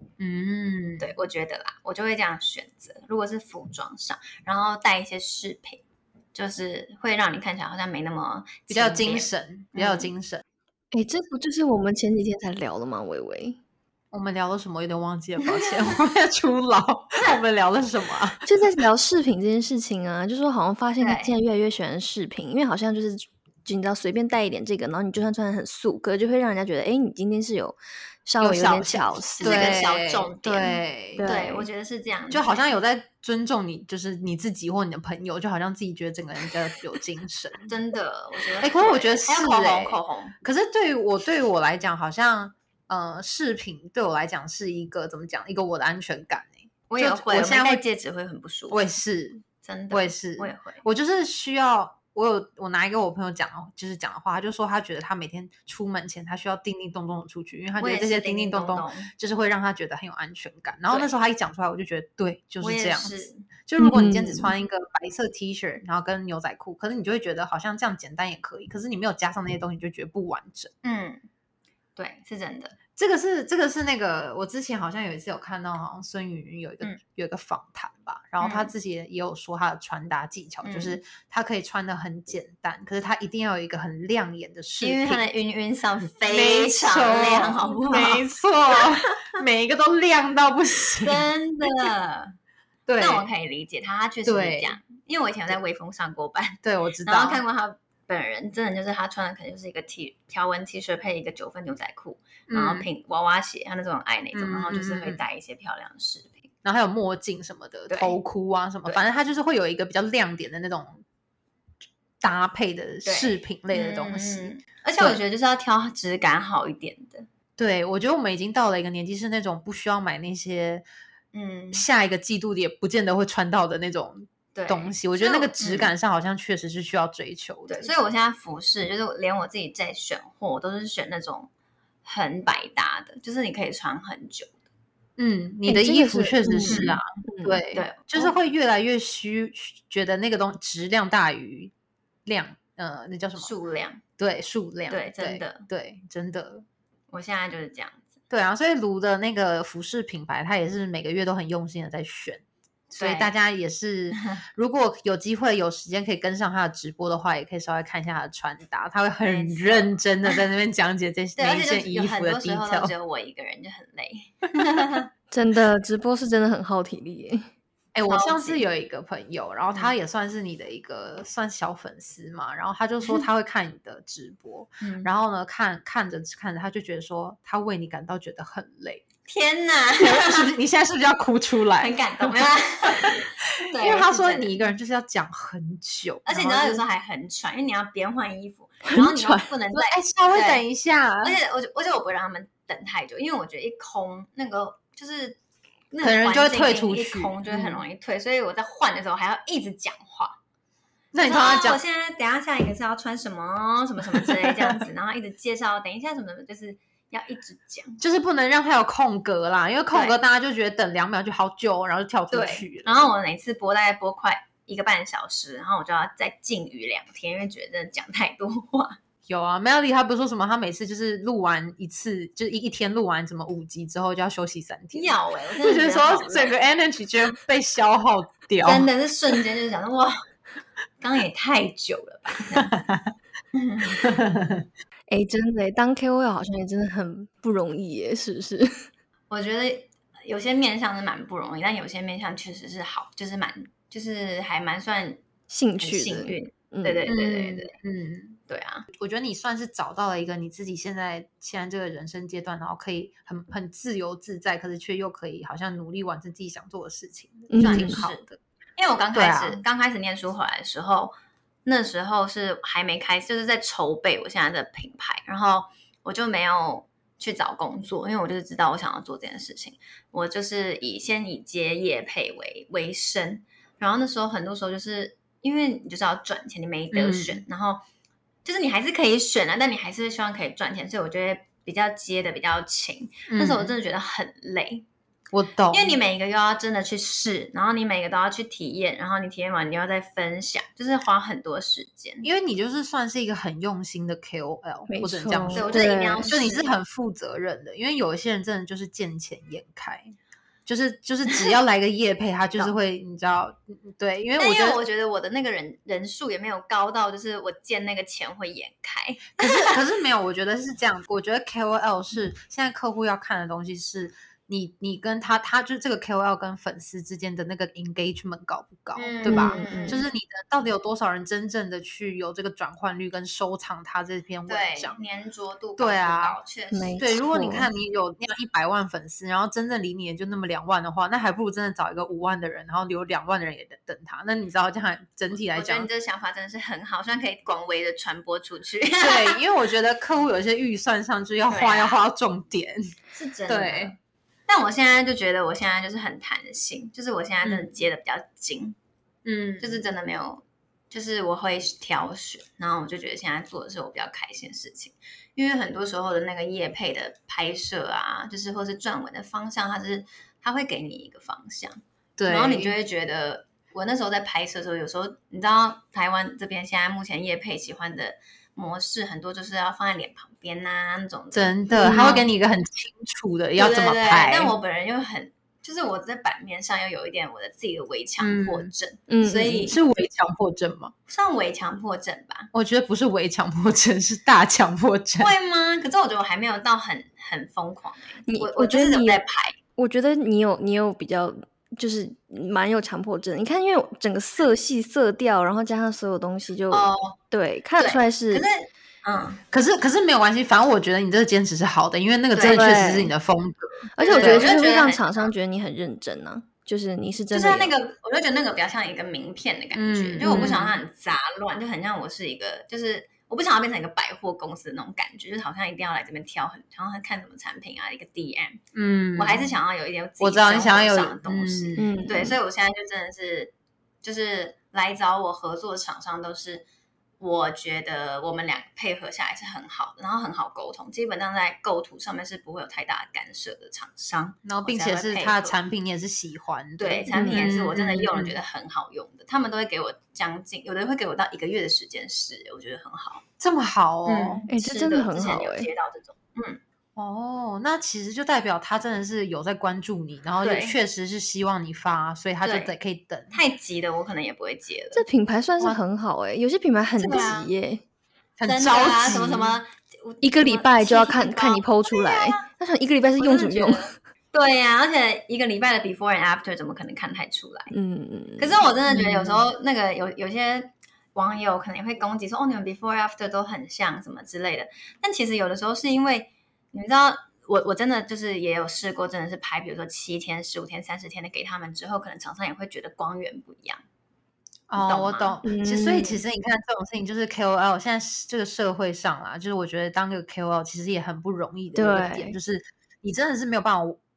嗯，对，我觉得啦，我就会这样选择。如果是服装上，然后带一些饰品，就是会让你看起来好像没那么比较有轻精便。神，比较有嗯精神。哎，这不就是我们前几天才聊的吗？微微，我们聊了什么？有点忘记了，抱歉， 我们要初老。我们聊了什么 啊？就在聊饰品这件事情啊，就说好像发现他对现在越来越喜欢饰品，因为好像就是就你知道随便带一点这个，然后你就算穿的很素，可是就会让人家觉得哎你今天是有稍有微有小点心巧是思这的，个哦小重对点对对，我觉得是这样，就好像有在尊重你，就是你自己或你的朋友，就好像自己觉得整个人比较有精神。真的，我觉得哎可是我会觉得还有是口红，哎口红，可是对于我对于我来讲，好像呃，饰品对我来讲是一个怎么讲，一个我的安全感、欸、我就也会，我我现在戴会戒指会很不舒服，我也，是，真的，我也是我也会，我就是需要。我有我拿一个我朋友讲的，就是讲的话，他就说他觉得他每天出门前他需要叮叮咚咚的出去，因为他我觉得也这是些叮叮咚咚咚就是会让他觉得很有安全感。然后那对时候他一讲出来，我就觉得对，就我是这也样是子。，就如果你今天只嗯穿一个白色 T 恤，然后跟牛仔裤，可是你就会觉得好像这样简单也可以，可是你没有加上那些东西，你就觉得不完整。嗯，对，是真的，这个是这个是那个，我之前好像有一次有看到，好像孙芸芸有一个、嗯有一个访谈吧，然后她嗯自己也有说她的穿搭技巧，就嗯是她可以穿的很简单，可是她一定要有一个很亮眼的饰品，因为它的晕晕上嗯没非错常亮，好不好？没错，每一个都亮到不行。真的。对，那我可以理解他，他确实是对这样，因为我以前有在微风上过班，对我知道， 然后看过他本人，真的就是他穿的可能就是一个 T 条纹 T 恤配一个九分牛仔裤，然后嗯平娃娃鞋，他那种很爱那种，嗯然后就是嗯会嗯带一些漂亮的饰品。然后还有墨镜什么的，对头箍啊什么，对反正它就是会有一个比较亮点的那种搭配的饰品类的东西。嗯，嗯嗯而且我对觉得就是要挑质感好一点的，对我觉得我们已经到了一个年纪，是那种不需要买那些嗯，下一个季度也不见得会穿到的那种对，东西。我所觉以得那个质嗯感上好像确实是需要追求的。对，所以我现在服饰就是我连我自己在选货，我都是选那种很百搭的，就是你可以穿很久。嗯，你哎的这衣个服是确实嗯是啊，嗯对对就是我会越来越虚，觉得那个东质量大于量，呃，那叫什么？数量，对数量，对真的对，真的。我现在就是这样子。对啊，所以卢的那个服饰品牌，它也是每个月都很用心的在选，所以对大家 也是如果有机会有时间可以跟上他的直播的话，也可以稍微看一下他的穿搭，他会很没错认真的在 那边讲解这对，些而每一且就件有衣很服的多时候都只 detail。有我一个人，就很累。真的直播是真的很耗体力耶。哎、我超上级嗯次有一个朋友，然后他也算是你的一个算小粉丝嘛，然后他 就说他会看你的直播， 嗯，然后呢看看着看着，他就觉得说他为你感到觉得很 累，天哪，是不是？你现在是不是要哭出来？很感动，没有 啦对因为他是说真的你一个人就是要讲很久，而且你然知后道就有时候还很喘，因为你要边换衣服，然后你又喘不能说再，哎，稍微 对啊等一下，啊而且我觉我觉得我不会让他们等太久，因为我觉得一空那个就是那个可能就环会境退一出一去空就会很嗯容易退，所以我在换的时候还要一直讲话。那你说跟他哦我讲，现在等一下下一个是要穿什么什么什么之类这样子，然后一直介绍，等一下什么什么，就是要一直讲。就是不能让他有空格啦，因为空格对大家就觉得等两秒就好久，然后就跳出去对，了。然后我每次播大概播快一个半小时，然后我就要再禁语两天，因为觉得真的讲太多话。有啊，Melody 她不是说什么，她每次就是录完一次，就是一一天录完怎么五集之后就要休息三天，要哎、我真就的觉得好累 说整个 energy 居然被消耗掉。真的是瞬间就想说哇，刚刚也太久了吧。哎、真的耶，当 KOL 好像也真的很不容易耶，是不是？我觉得有些面相是蛮不容易，但有些面相确实是好，就是蛮就是还蛮算兴很趣的，幸运。嗯对对对对嗯对嗯，对啊！我觉得你算是找到了一个你自己现在现在这个人生阶段，然后可以很很自由自在，可是却又可以好像努力完成自己想做的事情，嗯就挺好的。因为我刚对开啊始、刚开始念书回来的时候，那时候是还没开始，就是在筹备我现在的品牌，然后我就没有去找工作，因为我就是知道我想要做这件事情，我就是以先以接业配为为生，然后那时候很多时候就是因为你就是要赚钱，你没得选，嗯然后就是你还是可以选啊，但你还是希望可以赚钱，所以我觉得比较接的比较勤。那时候我嗯真的觉得很累，我懂，因为你每一个又要真的去试，然后你每个都要去体验，然后你体验完你又要再分享，就是花很多时间。因为你就是算是一个很用心的 KOL，没我只能这样错对，我说，觉得一定要对就你是试很负责任的，因为有一些人真的就是见钱眼开，就是就是只要来个夜配，他就是会你知道，嗯对，因为但我因觉为得我觉得我的那个人人数也没有高到，就是我见那个钱会眼开。可是可是没有，我觉得是这样，我觉得 KOL 是现在客户要看的东西是。你你跟他，他就是这个 KOL 跟粉丝之间的那个 engagement 高不高，对吧？嗯嗯就是你的到底有多少人真正的去有这个转换率跟收藏他这篇文嗯对章？粘着度高对不啊高，确实没对，如果你错看你有那样一百万粉丝，然后真正理你也就那么两万的话，那还不如真的找一个五万的人，然后留两万的人也等等他。那你知道，这样整体来我觉得讲你，这个想法真的是很好，虽然可以广为的传播出去，对，因为我觉得客户有一些预算上就要对花，要啊花到重点。 是真的。对但我现在就觉得，我现在就是很弹性，就是我现在真的嗯接的比较紧，嗯，就是真的没有，就是我会挑选，然后我就觉得现在做的是我比较开心的事情，因为很多时候的那个业配的拍摄啊，就是或是撰文的方向，它是它会给你一个方向。对，然后你就会觉得，我那时候在拍摄的时候，有时候你知道台湾这边现在目前叶配喜欢的模式，很多就是要放在脸旁边呐、那种的真的，嗯他会给你一个很清楚的要对怎么对对拍。但我本人又很，就是我在版面上又有一点我的自己的围强迫症，嗯，所以是围强迫症吗？算围强迫症吧？我觉得不是围强迫症，是大强迫 症。会吗？可是我觉得我还没有到很很疯狂、欸你我我觉就是得有你在拍，我觉得你有你有比较就是蛮有强迫症。你看，因为整个色系、色调，然后加上所有东西就，哦对看得对出来可是是嗯，可是可是没有关系，反正我觉得你这个坚持是好的，因为那个真的对确实是你的风格。而且我对觉得我就就是觉会得让很厂商觉得你很认真呢、就是你是就真是的有。它那个，我就觉得那个比较像一个名片的感觉，嗯就我不想嗯让它很杂乱，就很像我是一个，就是我不想要变成一个百货公司的那种感觉，就是好像一定要来这边挑很，然后看什么产品啊，一个 DM，、嗯，我还是想要有一点自己我知道你想要生活有上的东西，嗯嗯，对，所以我现在就真的是，就是来找我合作的厂商都是。我觉得我们两个配合下来是很好的，然后很好沟通，基本上在构图上面是不会有太大的干涉的厂商。然后我并才且会是配它合的产品你也是喜欢的，嗯对，产品也是我真的嗯用了，觉得得很好用的。他们都会给我将近，有的会给我到一个月的时间试，我觉得很好。这么好哦。哎这是真的的很之前好有哎接到这种，哦，那其实就代表他真的是有在关注你，然后也对确实是希望你发，所以他就对得可以等。太急的我可能也不会接了。这品牌算是哇很好哎、有些品牌很对啊急耶、真很的着啊，急，什么什么，我一个礼拜就要看看你我 PO 出来，但是一个礼拜是啊真用的什么觉用？啊得对呀、而且一个礼拜的 before and after 怎么可能看太出来？嗯，可是我真的觉得有时候那个有有些网友可能也会攻击说，哦，你们 before after 都很像什么之类的。但其实有的时候是因为你知道，我我真的就是也有试过，真的是拍，比如说七天、十五天、三十天的给他们之后，可能厂商也会觉得光源不一样。哦，懂我吗懂。其实，所以嗯其实你看这种事情，就是 KOL 现在是这个社会上啊，就是我觉得当个 KOL 其实也很不容易的一个点，对就是你真的是没有办法，